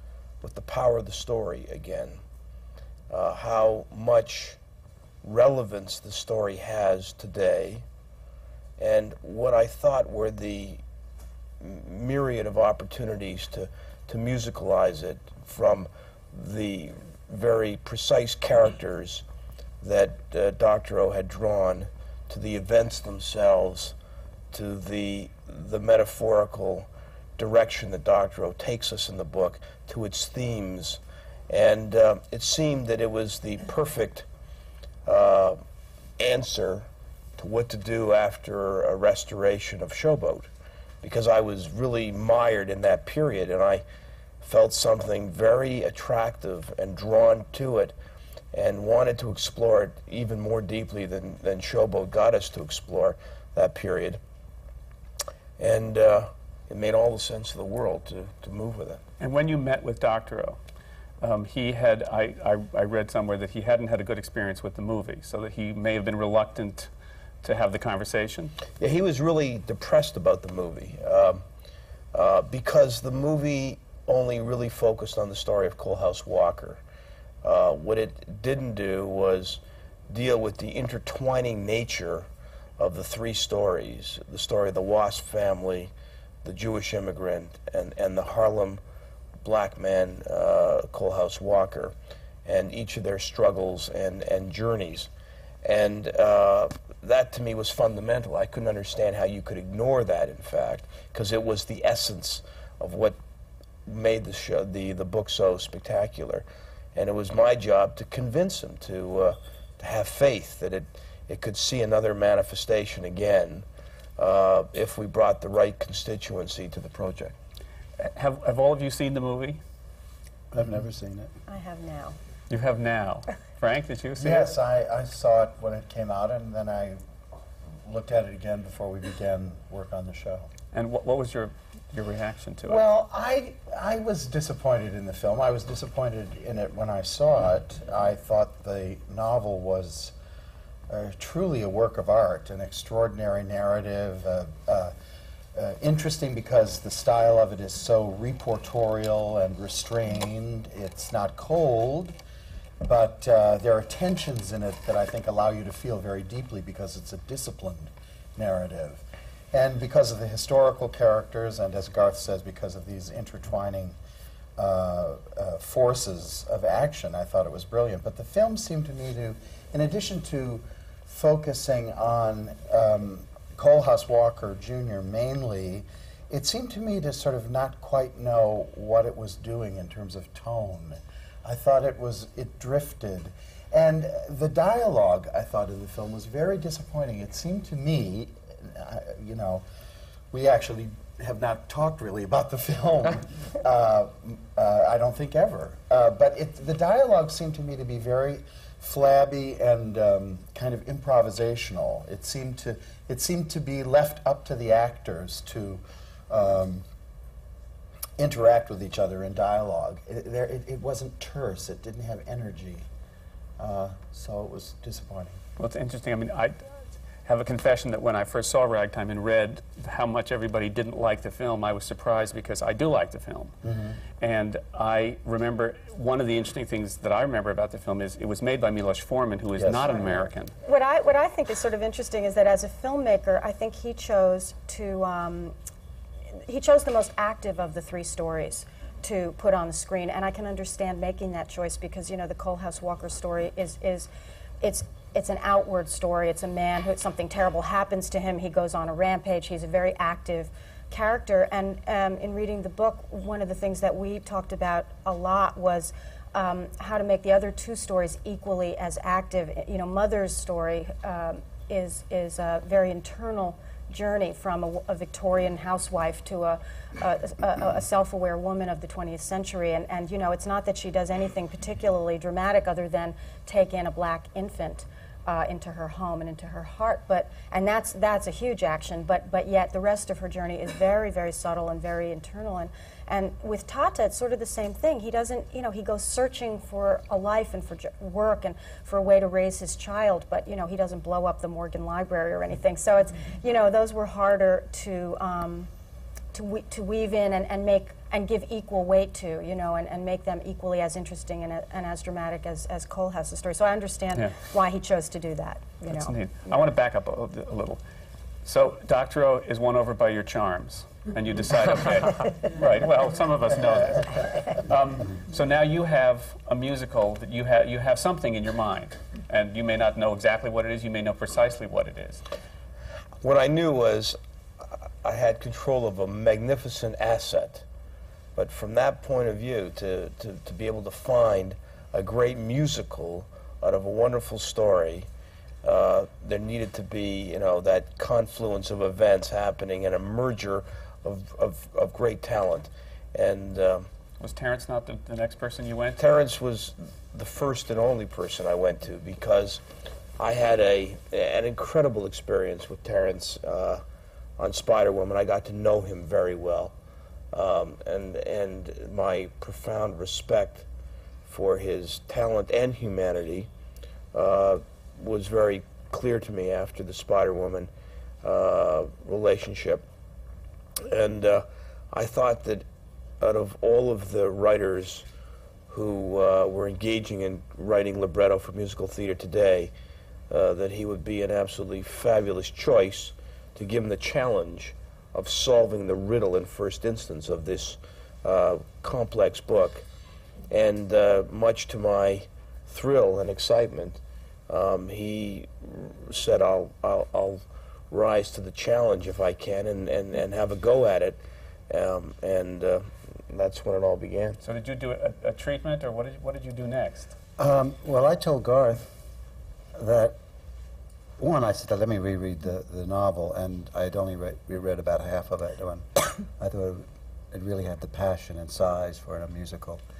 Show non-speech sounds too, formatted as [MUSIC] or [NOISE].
with the power of the story again. Uh, how much relevance the story has today, and what I thought were the myriad of opportunities to, to musicalize it from the very precise characters that uh, Doctorow had drawn to the events themselves to the, the metaphorical direction that. O takes us in the book, to its themes. And uh, it seemed that it was the perfect uh, answer to what to do after a restoration of Showboat, because I was really mired in that period and I felt something very attractive and drawn to it and wanted to explore it even more deeply than, than Showboat got us to explore that period. And uh, it made all the sense of the world to, to move with it. And when you met with Doctorow, um, he had, I, I, I read somewhere that he hadn't had a good experience with the movie, so that he may have been reluctant to have the conversation. Yeah, he was really depressed about the movie um, uh, because the movie only really focused on the story of Coalhouse Walker. Uh, what it didn't do was deal with the intertwining nature of the three stories the story of the Wasp family, the Jewish immigrant, and, and the Harlem black man, uh, Coalhouse Walker, and each of their struggles and, and journeys. And uh, that to me was fundamental. I couldn't understand how you could ignore that, in fact, because it was the essence of what made the show, the, the book so spectacular. And it was my job to convince him to, uh, to have faith that it, it could see another manifestation again uh, if we brought the right constituency to the project. Have, have all of you seen the movie? I've never seen it. I have now. You have now. [LAUGHS] Frank, did you see Yes, it? I, I saw it when it came out, and then I looked at it again before we began work on the show. And what, what was your, your reaction to it? Well, I I was disappointed in the film. I was disappointed in it when I saw it. I thought the novel was uh, truly a work of art, an extraordinary narrative. Uh, uh, uh, interesting because the style of it is so reportorial and restrained. It's not cold, but uh, there are tensions in it that I think allow you to feel very deeply because it's a disciplined narrative. And because of the historical characters, and as Garth says, because of these intertwining uh, uh, forces of action, I thought it was brilliant. But the film seemed to me to, in addition to focusing on um, Coalhouse Walker Jr. mainly, it seemed to me to sort of not quite know what it was doing in terms of tone. I thought it was, it drifted. And the dialogue, I thought, in the film was very disappointing. It seemed to me, uh, you know, we actually have not talked really about the film, [LAUGHS] uh, uh, I don't think ever. Uh, but it, the dialogue seemed to me to be very flabby and um, kind of improvisational. It seemed to it seemed to be left up to the actors to um, interact with each other in dialogue. It, there, it, it wasn't terse. It didn't have energy. Uh, so it was disappointing. Well, it's interesting. I mean, I have a confession that when I first saw Ragtime and read how much everybody didn't like the film, I was surprised because I do like the film. And I remember one of the interesting things that I remember about the film is it was made by Milos Forman, who is Yes. not an American. What I, what I think is sort of interesting is that as a filmmaker, I think he chose to, um, he chose the most active of the three stories to put on the screen, and I can understand making that choice because you know the Coalhouse Walker story is is it's it's an outward story. It's a man who something terrible happens to him. He goes on a rampage. He's a very active character, and um, in reading the book, one of the things that we talked about a lot was. Um, how to make the other two stories equally as active. You know, Mother's story um, is is a very internal journey from a, a Victorian housewife to a, a, a, self-aware woman of the 20th century. And, and, you know, it's not that she does anything particularly dramatic other than take in a black infant. Uh, into her home and into her heart. But and that's that's a huge action. But but yet the rest of her journey is very very subtle and very internal. And and with Tateh, it's sort of the same thing. He doesn't, you know, he goes searching for a life and for work and for a way to raise his child. But you know, he doesn't blow up the Morgan Library or anything. So it's you know, those were harder to. Um, to, we, to weave in and, and make and give equal weight to, you know, and, and make them equally as interesting and, a- and as dramatic as, as Cole has the story. So I understand Yeah. why he chose to do that. You That's know. neat. I want to back up a, a little. So, Doctorow is won over by your charms, and you decide, okay, [LAUGHS] right, well, some of us know this. Um, so now you have a musical that you have, you have something in your mind, and you may not know exactly what it is, you may know precisely what it is. What I knew was uh, I had control of a magnificent asset. But from that point of view, to, to, to be able to find a great musical out of a wonderful story, uh, there needed to be, you know, that confluence of events happening and a merger of, of, of great talent. And um, Was Terrence not the, the next person you went to? Terrence was the first and only person I went to because I had a an incredible experience with Terrence uh, on Spider Woman. I got to know him very well, um, and and my profound respect for his talent and humanity uh, was very clear to me after the Spider Woman uh, relationship, and uh, I thought that out of all of the writers who uh, were engaging in writing libretto for musical theater today, uh, that he would be an absolutely fabulous choice to give him the challenge of solving the riddle in first instance of this uh, complex book. And uh, much to my thrill and excitement, um, he said, I'll, I'll, I'll rise to the challenge if I can and, and, and have a go at it. Um, and uh, that's when it all began. So did you do a, a treatment, or what did, what did you do next? Um, well, I told Garth that one, I said, let me reread the, the novel, and I had only read, reread about half of it when [COUGHS] I thought it really had the passion and size for a musical.